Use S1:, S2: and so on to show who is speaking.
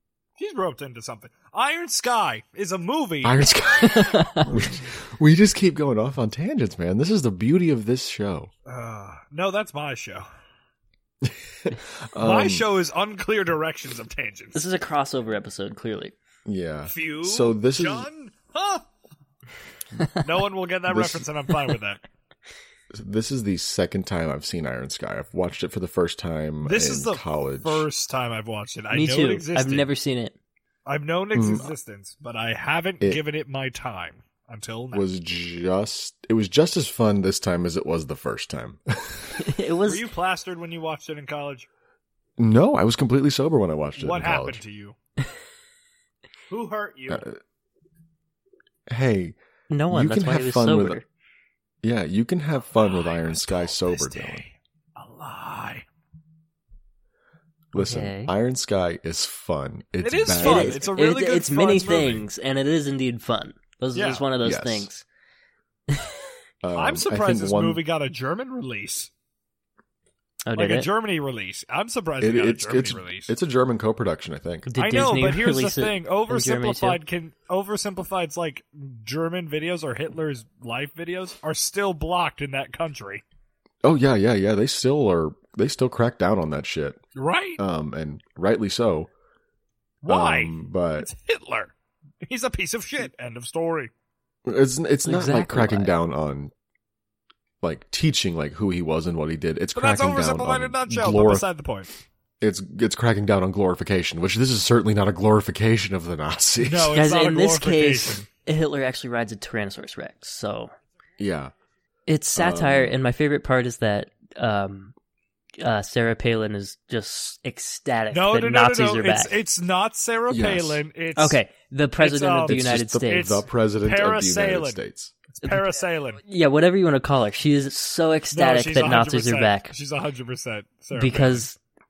S1: He's roped into something. Iron Sky is a movie.
S2: Iron Sky. we, we just keep going off on tangents, man. This is the beauty of this show.
S1: Uh, no, that's my show.
S2: Um,
S1: my show is unclear directions of tangents.
S3: This is a crossover episode, clearly.
S2: Yeah.
S1: Few.
S2: So this is-
S1: John? Huh? no one will get that
S2: This-
S1: reference, and I'm fine with that.
S2: This is the second time I've seen Iron Sky. I've watched it for the first time
S1: This
S2: in
S1: is the
S2: college.
S1: first time I've watched it. I
S3: Me
S1: know it
S3: too.
S1: existed.
S3: I've never seen it.
S1: I've known its existence, but I haven't
S2: Mm. It-
S1: given it my time until now.
S2: was just it was just as fun this time as it was the first time.
S3: it
S1: Were
S3: was
S1: you plastered when you watched it in college?
S2: no, I was completely sober when I watched it
S1: What
S2: in
S1: happened
S2: college. Uh,
S1: to you? Who hurt you?
S2: Hey,
S3: no one.
S2: You
S3: That's
S2: can
S3: why
S2: have
S3: he was
S2: fun with
S3: sober.
S2: it. yeah, you can have fun with
S1: I
S2: Iron
S1: was
S2: Sky
S1: told
S2: sober,
S1: this
S2: Dylan.
S1: day A lie.
S2: Listen,
S3: Okay.
S2: Iron Sky is fun. It's
S1: It is
S2: bad.
S1: fun.
S3: It is.
S1: It's a really
S3: It-
S1: good
S3: It's many
S1: fun movie.
S3: things, and it is indeed fun. Those
S1: Yeah.
S3: is one of those
S2: Yes.
S3: things.
S2: Um, I
S1: I'm surprised
S2: think
S1: this
S2: one-
S1: movie got a German release,
S3: Oh,
S1: like
S3: did
S1: a
S3: it?
S1: Germany release. I'm surprised
S2: It,
S1: it, got
S2: it's
S1: a Germany
S2: it's
S1: release.
S2: it's a German co-production, I think.
S3: Did
S1: I know,
S3: Disney
S1: but here's the
S3: release it
S1: thing:
S3: in Germany, too?
S1: oversimplified can oversimplified's like German videos or Hitler's life videos are still blocked in that country,
S2: Oh yeah, yeah, yeah. They still are. They still crack down on that shit,
S1: right?
S2: um, and rightly so.
S1: Why?
S2: Um, but
S1: It's Hitler. He's a piece of shit. End of story.
S2: it's it's not like
S3: Exactly
S2: cracking
S3: why.
S2: down on like teaching like who he was and what he did. It's
S1: But that's
S2: cracking down
S1: oversimplified in a
S2: on
S1: nutshell. But
S2: glorif-
S1: beside the point.
S2: It's it's cracking down on glorification, which this is certainly not a glorification of the Nazis.
S1: No, it's
S3: Guys,
S1: not a
S3: in this case,
S1: glorification.
S3: Hitler actually rides a Tyrannosaurus Rex, so
S2: yeah,
S3: it's satire.
S2: Um,
S3: and my favorite part is that um, uh, Sarah Palin is just ecstatic
S1: No,
S3: that
S1: no, no,
S3: Nazis
S1: no, no.
S3: are
S1: it's,
S3: back.
S1: it's not Sarah
S2: Yes.
S1: Palin. It's
S3: okay, the president
S1: um,
S3: of the
S2: It's
S3: United
S2: just the,
S3: States.
S2: the president of the United
S1: Parasailing.
S2: States.
S1: It's Sarah Palin. No,
S3: yeah, whatever you want to call her, she is so ecstatic
S1: she's
S3: that Nazis are
S1: 100%.
S3: back
S1: She's hundred percent Sarah
S3: because